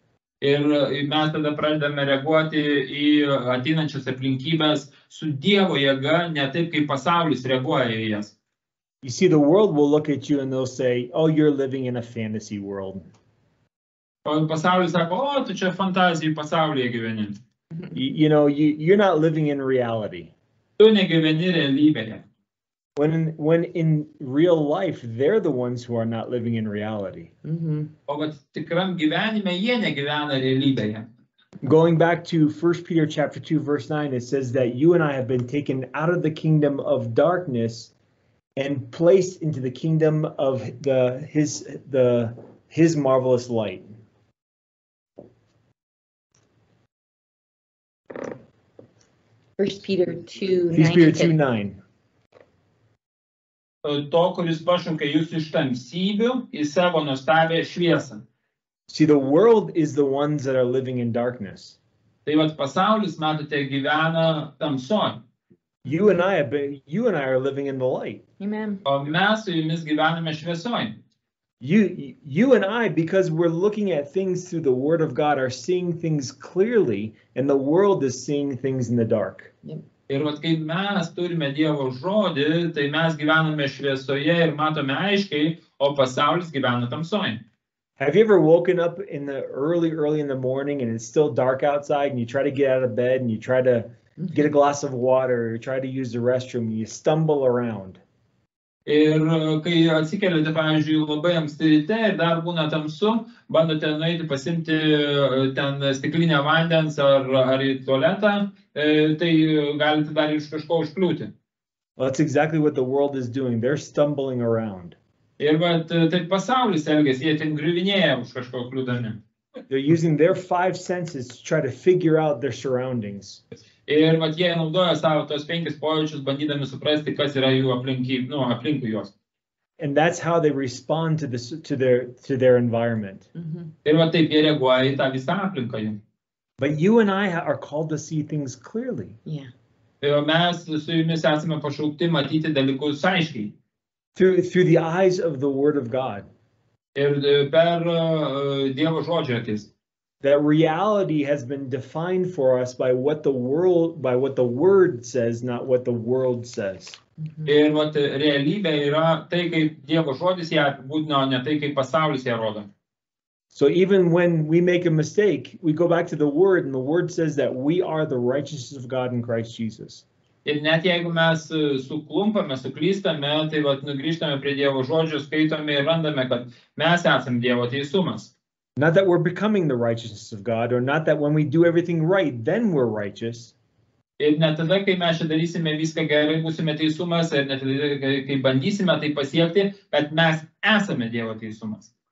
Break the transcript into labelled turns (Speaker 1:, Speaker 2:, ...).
Speaker 1: Ir e, mes tada pradedame reaguoti į ateinančias aplinkybės su Dievo jėga, ne taip, kaip pasaulis reaguoja į jas.
Speaker 2: You see, the world will look at you and they'll say, Oh, you're living in a fantasy world.
Speaker 1: O pasaulis sako, o, tu čia fantazijų pasaulyje gyveni.
Speaker 2: You, you know, you, you're not living in reality.
Speaker 1: Tu negyveni realybėje.
Speaker 2: When in, when in real life, they're the ones who are not living in reality.
Speaker 3: hmm
Speaker 1: O vat tikram gyvenime jie negyvena realybėje.
Speaker 2: Going back to 1 Peter chapter 2 verse 9 it says that you and I have been taken out of the kingdom of darkness and placed into the kingdom of the his the his marvelous light.
Speaker 3: First Peter two.
Speaker 2: 1
Speaker 3: nine
Speaker 2: Peter 2 9.
Speaker 1: To, kuris pašaukė jūs iš tamsybių į savo nuostabią šviesą.
Speaker 2: See the world is the ones that are living in darkness.
Speaker 1: Tai vad pasaulis, matote, gyvena tamsoj.
Speaker 2: You and I have been you and I are living in the light.
Speaker 3: Amen.
Speaker 1: O mes su jumis gyvename šviesoj.
Speaker 2: You you and I because we're looking at things through the word of God are seeing things clearly and the world is seeing things in the dark.
Speaker 1: Ir vat kai mes turime Dievo žodį, tai mes gyvename šviesoje ir matome aiškiai, o pasaulis gyvena tamsoj.
Speaker 2: Have you ever woken up in the early, early in the morning and it's still dark outside and you try to get out of bed and you try to get a glass of water or you try to use the restroom and you stumble around?
Speaker 1: Ir e, kai atsikeliate, pavyzdžiui, labai anksti ryte ir dar būna tamsu, bandote nueiti pasimti e, ten stiklinę vandens ar, ar į tualetą, e, tai galite dar iš kažko užkliūti.
Speaker 2: Well, that's exactly what the world is doing. They're stumbling around.
Speaker 1: Ir vat, e, taip pasaulis elgesi, jie ten griuvinėja už kažko kliūdami.
Speaker 2: They're using their five senses to try to figure out their surroundings.
Speaker 1: Ir vat, jie naudoja savo tos penkis pojūčius, bandydami suprasti, kas yra jų aplinky, nu, aplinkui juos.
Speaker 2: And that's how they respond to this to their to their environment.
Speaker 3: hmm
Speaker 1: Ir va taip jie reaguoja į tą visą aplinką jų.
Speaker 2: But you and I are called to see things clearly
Speaker 3: Yeah.
Speaker 1: Ir mes su jumis esame pašaukti matyti dalykus aiškiai.
Speaker 2: through through the eyes of the word of God.
Speaker 1: Ir per Dievo žodžio akis.
Speaker 2: that reality has been defined for us by what the world by what the word says not what the world says
Speaker 3: mhm.
Speaker 1: Ir vat, realybė yra tai, kaip Dievo žodis ją apibūdina, ne tai, kaip pasaulis ją rodo.
Speaker 2: so even when we make a mistake we go back to the word and the word says that we are the righteousness of god in christ jesus
Speaker 1: Ir net jeigu mes e, suklumpame, suklystame, tai vat, nugrįžtame prie Dievo žodžio, skaitome ir randame, kad mes esame Dievo teisumas.
Speaker 2: not that we're becoming the righteousness of god or not that when we do everything right then we're righteous
Speaker 1: Ir net tada, kai mes čia darysime viską gerai, būsime teisumas, ir net tada, kai bandysime tai pasiekti, bet mes esame Dievo teisumas.